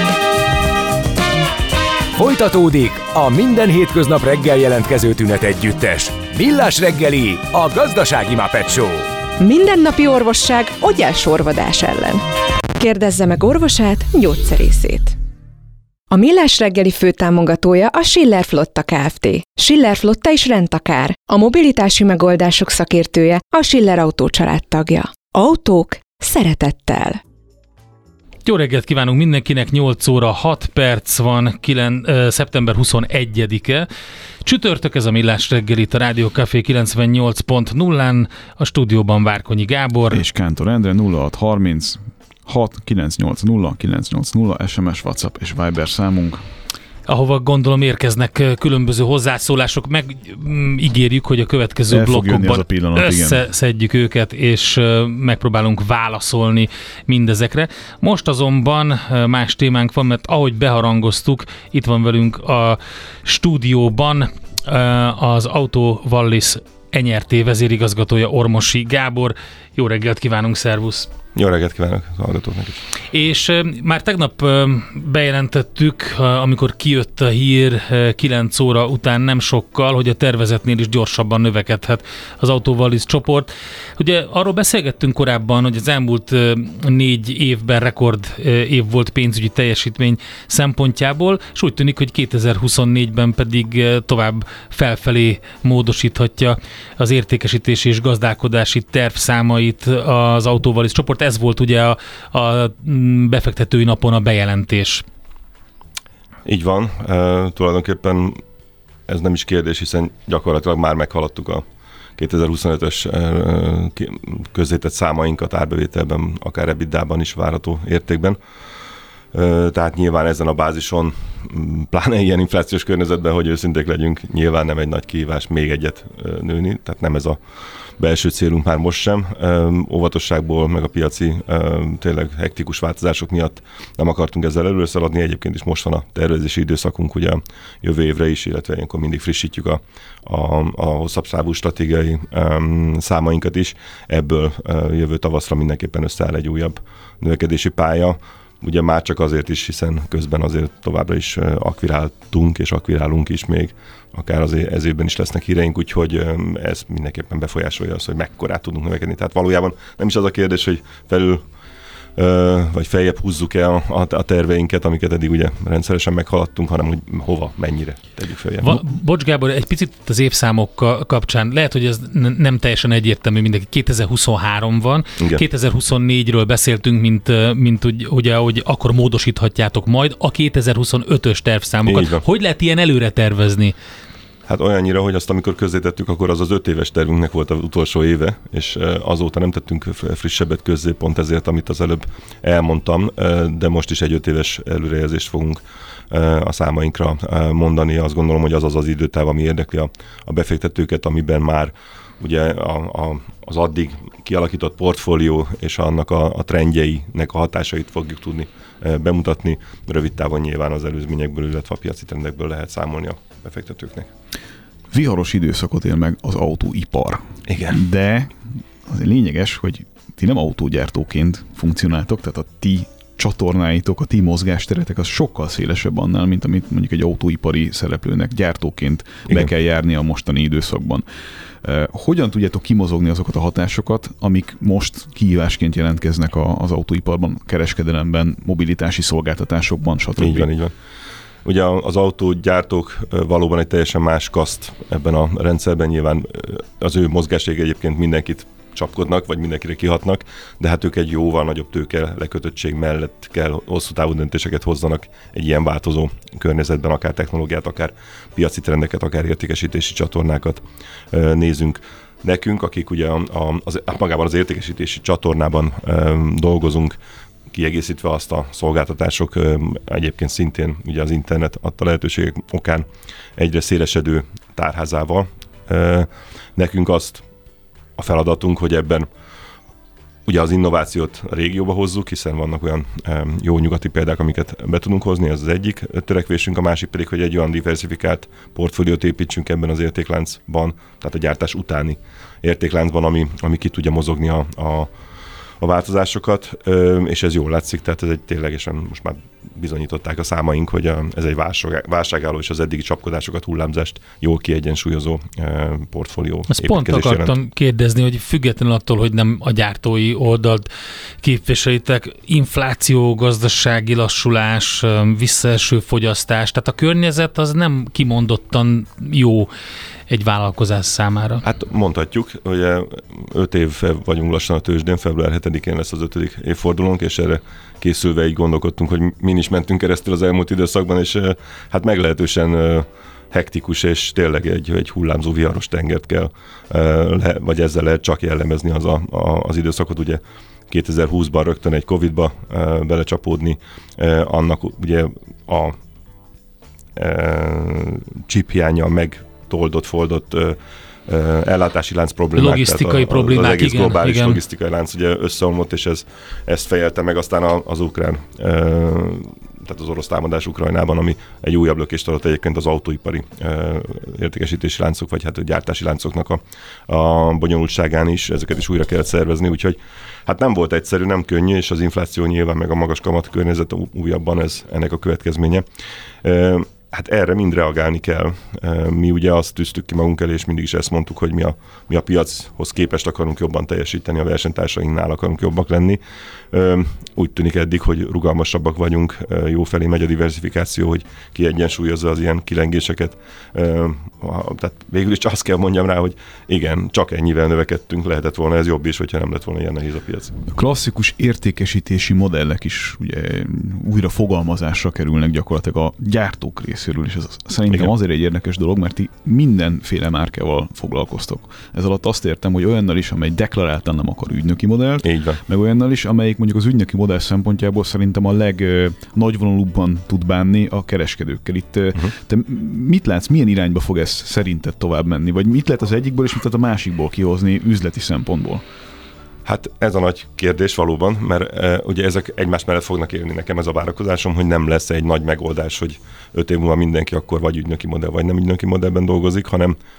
Folytatódik a minden hétköznap reggel jelentkező tünet együttes. Villás reggeli, a gazdasági Muppet Show. Mindennapi orvosság sorvadás ellen. Kérdezze meg orvosát, gyógyszerészét. A Millás reggeli főtámogatója a Schiller Flotta Kft. Schiller Flotta is rendtakár. A mobilitási megoldások szakértője a Schiller Autó tagja. Autók szeretettel. Jó reggelt kívánunk mindenkinek, 8 óra 6 perc van, 9, uh, szeptember 21-e. Csütörtök ez a Millás reggel itt a Rádió Café 98.0-án, a stúdióban Várkonyi Gábor. És Kántor Endre 0630 6 980 980 SMS, WhatsApp és Viber számunk ahova gondolom érkeznek különböző hozzászólások, meg mm, ígérjük, hogy a következő El blokkokban pillanat, összeszedjük igen. őket, és megpróbálunk válaszolni mindezekre. Most azonban más témánk van, mert ahogy beharangoztuk, itt van velünk a stúdióban az Auto Wallis NRT vezérigazgatója Ormosi Gábor. Jó reggelt kívánunk, szervusz! Jó reggelt kívánok a hallgatóknak is. És már tegnap bejelentettük, amikor kijött a hír 9 óra után nem sokkal, hogy a tervezetnél is gyorsabban növekedhet az autóvaliz csoport. Ugye arról beszélgettünk korábban, hogy az elmúlt négy évben rekord év volt pénzügyi teljesítmény szempontjából, és úgy tűnik, hogy 2024-ben pedig tovább felfelé módosíthatja az értékesítési és gazdálkodási tervszámait az autóvaliz csoport ez volt ugye a, a mm, befektetői napon a bejelentés. Így van. Uh, tulajdonképpen ez nem is kérdés, hiszen gyakorlatilag már meghaladtuk a 2025-ös uh, közzétett számainkat árbevételben, akár ebitdában is várható értékben. Tehát nyilván ezen a bázison, pláne ilyen inflációs környezetben, hogy őszinték legyünk, nyilván nem egy nagy kihívás még egyet nőni, tehát nem ez a belső célunk már most sem. Óvatosságból, meg a piaci tényleg hektikus változások miatt nem akartunk ezzel előre szaladni. Egyébként is most van a tervezési időszakunk, ugye jövő évre is, illetve ilyenkor mindig frissítjük a, a, a hosszabb távú stratégiai számainkat is. Ebből jövő tavaszra mindenképpen összeáll egy újabb növekedési pálya ugye már csak azért is, hiszen közben azért továbbra is akviráltunk és akvirálunk is még, akár az ez évben is lesznek híreink, úgyhogy ez mindenképpen befolyásolja azt, hogy mekkorát tudunk növekedni. Tehát valójában nem is az a kérdés, hogy felül vagy feljebb húzzuk el a, a terveinket, amiket eddig ugye rendszeresen meghaladtunk, hanem hogy hova, mennyire tegyük feljebb. Va, bocs Gábor, egy picit az évszámok kapcsán, lehet, hogy ez nem teljesen egyértelmű mindenki. 2023 van, Igen. 2024-ről beszéltünk, mint, mint ugye, ugye, hogy akkor módosíthatjátok majd a 2025-ös tervszámokat. Hogy lehet ilyen előre tervezni? Hát olyannyira, hogy azt amikor közzétettük, akkor az az öt éves tervünknek volt az utolsó éve, és azóta nem tettünk frissebbet közzé, pont ezért, amit az előbb elmondtam, de most is egy öt éves előrejelzést fogunk a számainkra mondani. Azt gondolom, hogy az az az időtáv, ami érdekli a, a befektetőket, amiben már ugye a, a, az addig kialakított portfólió és annak a, a trendjeinek a hatásait fogjuk tudni bemutatni. Rövid távon nyilván az előzményekből, illetve a piaci trendekből lehet számolni a befektetőknek. Viharos időszakot él meg az autóipar. Igen. De az lényeges, hogy ti nem autógyártóként funkcionáltok, tehát a ti csatornáitok, a ti mozgásteretek az sokkal szélesebb annál, mint amit mondjuk egy autóipari szereplőnek gyártóként Igen. be kell járni a mostani időszakban. Hogyan tudjátok kimozogni azokat a hatásokat, amik most kihívásként jelentkeznek az autóiparban, kereskedelemben, mobilitási szolgáltatásokban, stb. Így van, így van. Ugye az autógyártók valóban egy teljesen más kaszt ebben a rendszerben, nyilván az ő mozgáség egyébként mindenkit csapkodnak, vagy mindenkire kihatnak, de hát ők egy jóval nagyobb tőke lekötöttség mellett kell hosszú távú döntéseket hozzanak egy ilyen változó környezetben, akár technológiát, akár piaci trendeket, akár értékesítési csatornákat nézünk. Nekünk, akik ugye a, a, az, magában az értékesítési csatornában dolgozunk, kiegészítve azt a szolgáltatások egyébként szintén ugye az internet adta lehetőségek okán egyre szélesedő tárházával. Nekünk azt a feladatunk, hogy ebben Ugye az innovációt a régióba hozzuk, hiszen vannak olyan jó nyugati példák, amiket be tudunk hozni, ez az egyik törekvésünk, a másik pedig, hogy egy olyan diversifikált portfóliót építsünk ebben az értékláncban, tehát a gyártás utáni értékláncban, ami, ami ki tudja mozogni a, a a változásokat, és ez jól látszik, tehát ez egy ténylegesen most már bizonyították a számaink, hogy ez egy válság, válságálló és az eddigi csapkodásokat, hullámzást jól kiegyensúlyozó portfólió. Ezt pont akartam jelent. kérdezni, hogy függetlenül attól, hogy nem a gyártói oldalt képviselitek, infláció, gazdasági lassulás, visszaeső fogyasztás, tehát a környezet az nem kimondottan jó egy vállalkozás számára? Hát mondhatjuk, hogy öt év vagyunk lassan a tőzsdén, február 7-én lesz az ötödik évfordulónk, és erre készülve így gondolkodtunk, hogy mi is mentünk keresztül az elmúlt időszakban, és hát meglehetősen hektikus, és tényleg egy, egy hullámzó viharos tengert kell, vagy ezzel lehet csak jellemezni az, a, a, az időszakot, ugye 2020-ban rögtön egy Covid-ba belecsapódni, annak ugye a chip hiánya meg toldott, foldott ellátási lánc problémák. Logisztikai a, problémák, Az egész igen, globális igen. logisztikai lánc ugye összeomlott, és ez, ezt fejelte meg aztán az ukrán tehát az orosz támadás Ukrajnában, ami egy újabb lökést adott egyébként az autóipari értékesítési láncok, vagy hát a gyártási láncoknak a, a bonyolultságán is, ezeket is újra kellett szervezni, úgyhogy hát nem volt egyszerű, nem könnyű, és az infláció nyilván meg a magas kamat környezet újabban ez ennek a következménye. Hát erre mind reagálni kell. Mi ugye azt tűztük ki magunk elé, és mindig is ezt mondtuk, hogy mi a, mi a piachoz képest akarunk jobban teljesíteni, a versenytársainknál akarunk jobbak lenni. Úgy tűnik eddig, hogy rugalmasabbak vagyunk, jó felé megy a diversifikáció, hogy kiegyensúlyozza az ilyen kilengéseket. Tehát végül is azt kell mondjam rá, hogy igen, csak ennyivel növekedtünk, lehetett volna ez jobb is, hogyha nem lett volna ilyen nehéz a piac. A klasszikus értékesítési modellek is ugye újra fogalmazásra kerülnek gyakorlatilag a gyártók részéről, és ez szerintem igen. azért egy érdekes dolog, mert ti mindenféle márkával foglalkoztok. Ez alatt azt értem, hogy olyannal is, amely deklaráltan nem akar ügynöki modellt, Így van. meg olyannal is, amelyik mondjuk az ügynöki modell szempontjából szerintem a legnagyvonalúbban tud bánni a kereskedőkkel. Itt uh-huh. te mit látsz, milyen irányba fog ez szerinted tovább menni? Vagy mit lehet az egyikből, és mit lehet a másikból kihozni üzleti szempontból? Hát ez a nagy kérdés valóban, mert e, ugye ezek egymás mellett fognak élni nekem ez a várakozásom, hogy nem lesz egy nagy megoldás, hogy öt év múlva mindenki akkor vagy ügynöki modell, vagy nem ügynöki modellben dolgozik, hanem